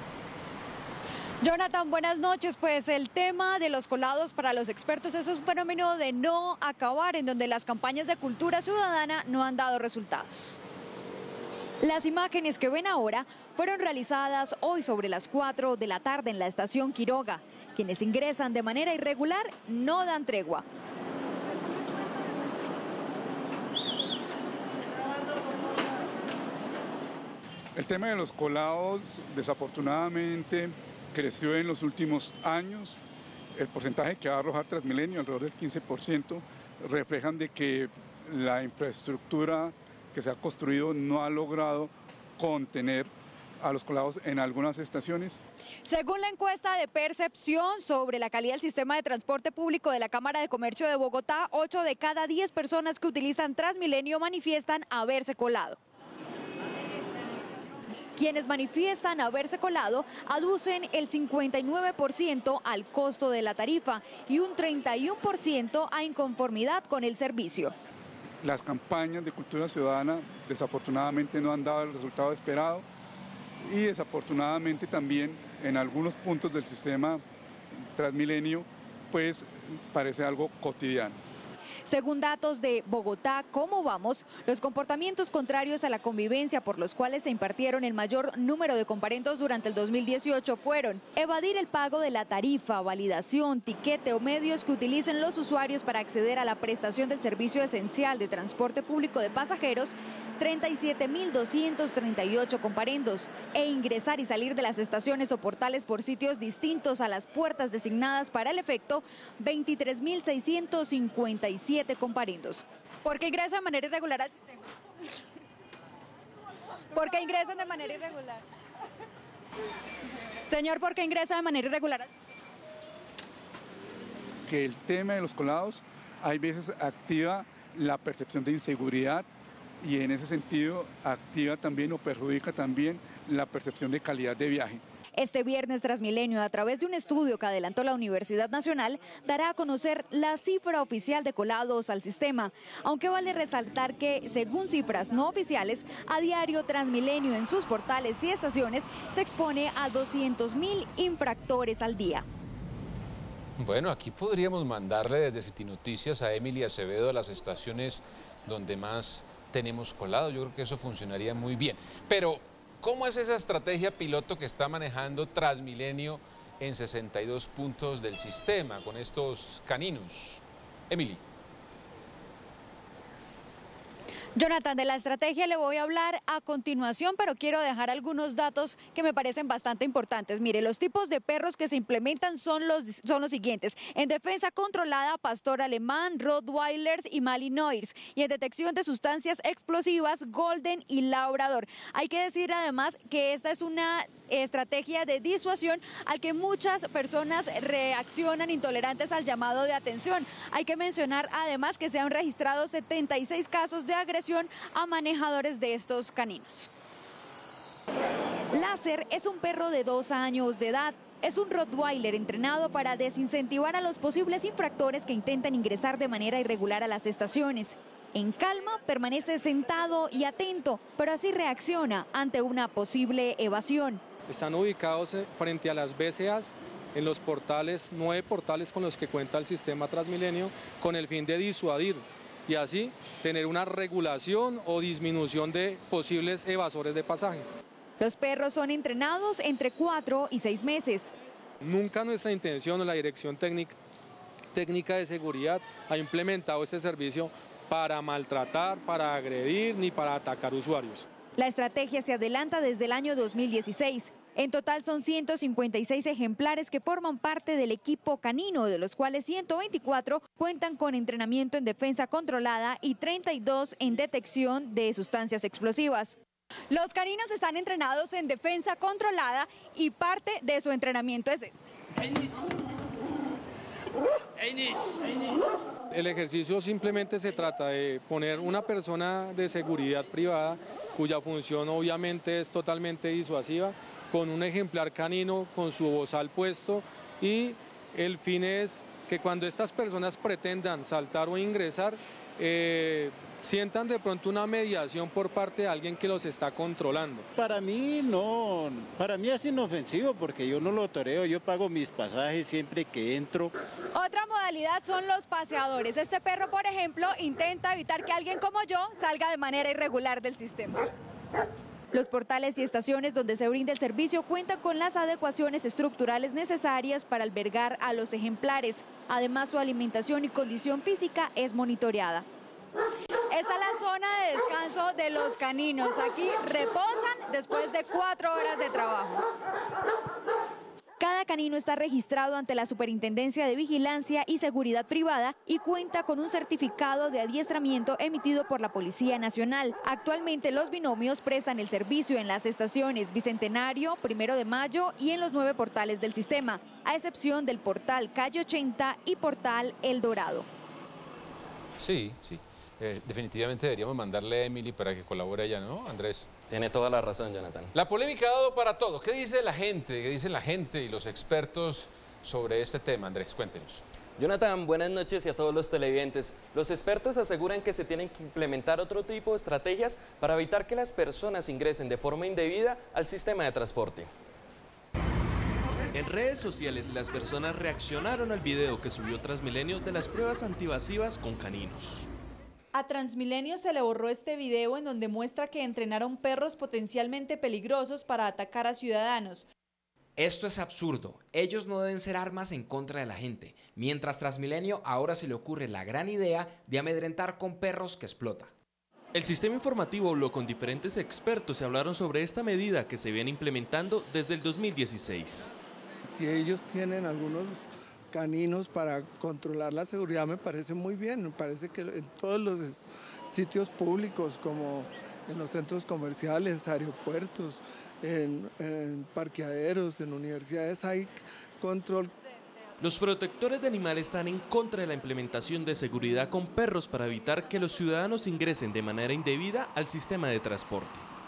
Jonathan, buenas noches. Pues el tema de los colados para los expertos es un fenómeno de no acabar, en donde las campañas de cultura ciudadana no han dado resultados. Las imágenes que ven ahora fueron realizadas hoy sobre las 4 de la tarde en la estación Quiroga. Quienes ingresan de manera irregular no dan tregua. El tema de los colados desafortunadamente creció en los últimos años. El porcentaje que va a arrojar Transmilenio, alrededor del 15%, reflejan de que la infraestructura que se ha construido no ha logrado contener a los colados en algunas estaciones. Según la encuesta de percepción sobre la calidad del sistema de transporte público de la Cámara de Comercio de Bogotá, 8 de cada 10 personas que utilizan Transmilenio manifiestan haberse colado. Quienes manifiestan haberse colado aducen el 59% al costo de la tarifa y un 31% a inconformidad con el servicio. Las campañas de cultura ciudadana desafortunadamente no han dado el resultado esperado y desafortunadamente también en algunos puntos del sistema Transmilenio pues parece algo cotidiano. Según datos de Bogotá, ¿cómo vamos? Los comportamientos contrarios a la convivencia por los cuales se impartieron el mayor número de comparendos durante el 2018 fueron evadir el pago de la tarifa, validación, tiquete o medios que utilicen los usuarios para acceder a la prestación del servicio esencial de transporte público de pasajeros, 37.238 comparendos, e ingresar y salir de las estaciones o portales por sitios distintos a las puertas designadas para el efecto, 23.657 comparendos. ¿Por qué ingresan de manera irregular al sistema? ¿Por qué ingresan de manera irregular? Señor, ¿por qué ingresa de manera irregular al sistema? Que el tema de los colados hay veces activa la percepción de inseguridad y en ese sentido activa también o perjudica también la percepción de calidad de viaje. Este viernes Transmilenio, a través de un estudio que adelantó la Universidad Nacional, dará a conocer la cifra oficial de colados al sistema, aunque vale resaltar que, según cifras no oficiales, a diario Transmilenio en sus portales y estaciones se expone a 200 mil infractores al día. Bueno, aquí podríamos mandarle desde Noticias a Emily Acevedo a las estaciones donde más tenemos colados. Yo creo que eso funcionaría muy bien. Pero ¿Cómo es esa estrategia piloto que está manejando Transmilenio en 62 puntos del sistema con estos caninos? Emily. Jonathan, de la estrategia le voy a hablar a continuación, pero quiero dejar algunos datos que me parecen bastante importantes. Mire, los tipos de perros que se implementan son los, son los siguientes. En defensa controlada, pastor alemán, rottweilers y malinois. Y en detección de sustancias explosivas, golden y labrador. Hay que decir además que esta es una estrategia de disuasión al que muchas personas reaccionan intolerantes al llamado de atención. Hay que mencionar además que se han registrado 76 casos de agresión a manejadores de estos caninos. Láser es un perro de dos años de edad. Es un Rottweiler entrenado para desincentivar a los posibles infractores que intentan ingresar de manera irregular a las estaciones. En calma, permanece sentado y atento, pero así reacciona ante una posible evasión. Están ubicados eh, frente a las BCAs en los portales, nueve portales con los que cuenta el sistema Transmilenio, con el fin de disuadir y así tener una regulación o disminución de posibles evasores de pasaje. Los perros son entrenados entre cuatro y seis meses. Nunca nuestra intención o la Dirección Técnica, técnica de Seguridad ha implementado este servicio para maltratar, para agredir ni para atacar usuarios. La estrategia se adelanta desde el año 2016. En total son 156 ejemplares que forman parte del equipo canino, de los cuales 124 cuentan con entrenamiento en defensa controlada y 32 en detección de sustancias explosivas. Los caninos están entrenados en defensa controlada y parte de su entrenamiento es... El ejercicio simplemente se trata de poner una persona de seguridad privada cuya función obviamente es totalmente disuasiva con un ejemplar canino con su bozal puesto y el fin es que cuando estas personas pretendan saltar o ingresar, eh, sientan de pronto una mediación por parte de alguien que los está controlando. Para mí no, para mí es inofensivo porque yo no lo toreo, yo pago mis pasajes siempre que entro. Otra modalidad son los paseadores. Este perro, por ejemplo, intenta evitar que alguien como yo salga de manera irregular del sistema. Los portales y estaciones donde se brinda el servicio cuentan con las adecuaciones estructurales necesarias para albergar a los ejemplares. Además, su alimentación y condición física es monitoreada. Esta es la zona de descanso de los caninos. Aquí reposan después de cuatro horas de trabajo. Cada canino está registrado ante la Superintendencia de Vigilancia y Seguridad Privada y cuenta con un certificado de adiestramiento emitido por la Policía Nacional. Actualmente los binomios prestan el servicio en las estaciones Bicentenario, Primero de Mayo y en los nueve portales del sistema, a excepción del portal Calle 80 y portal El Dorado. Sí, sí. Eh, definitivamente deberíamos mandarle a Emily para que colabore allá, ¿no, Andrés? Tiene toda la razón, Jonathan. La polémica ha dado para todo. ¿Qué dice la gente? ¿Qué dicen la gente y los expertos sobre este tema? Andrés, cuéntenos. Jonathan, buenas noches y a todos los televidentes. Los expertos aseguran que se tienen que implementar otro tipo de estrategias para evitar que las personas ingresen de forma indebida al sistema de transporte. En redes sociales las personas reaccionaron al video que subió Transmilenio de las pruebas antivasivas con caninos. A Transmilenio se le borró este video en donde muestra que entrenaron perros potencialmente peligrosos para atacar a ciudadanos. Esto es absurdo. Ellos no deben ser armas en contra de la gente. Mientras Transmilenio ahora se le ocurre la gran idea de amedrentar con perros que explota. El sistema informativo habló con diferentes expertos y hablaron sobre esta medida que se viene implementando desde el 2016. Si ellos tienen algunos caninos para controlar la seguridad me parece muy bien. Me parece que en todos los sitios públicos, como en los centros comerciales, aeropuertos, en, en parqueaderos, en universidades, hay control. Los protectores de animales están en contra de la implementación de seguridad con perros para evitar que los ciudadanos ingresen de manera indebida al sistema de transporte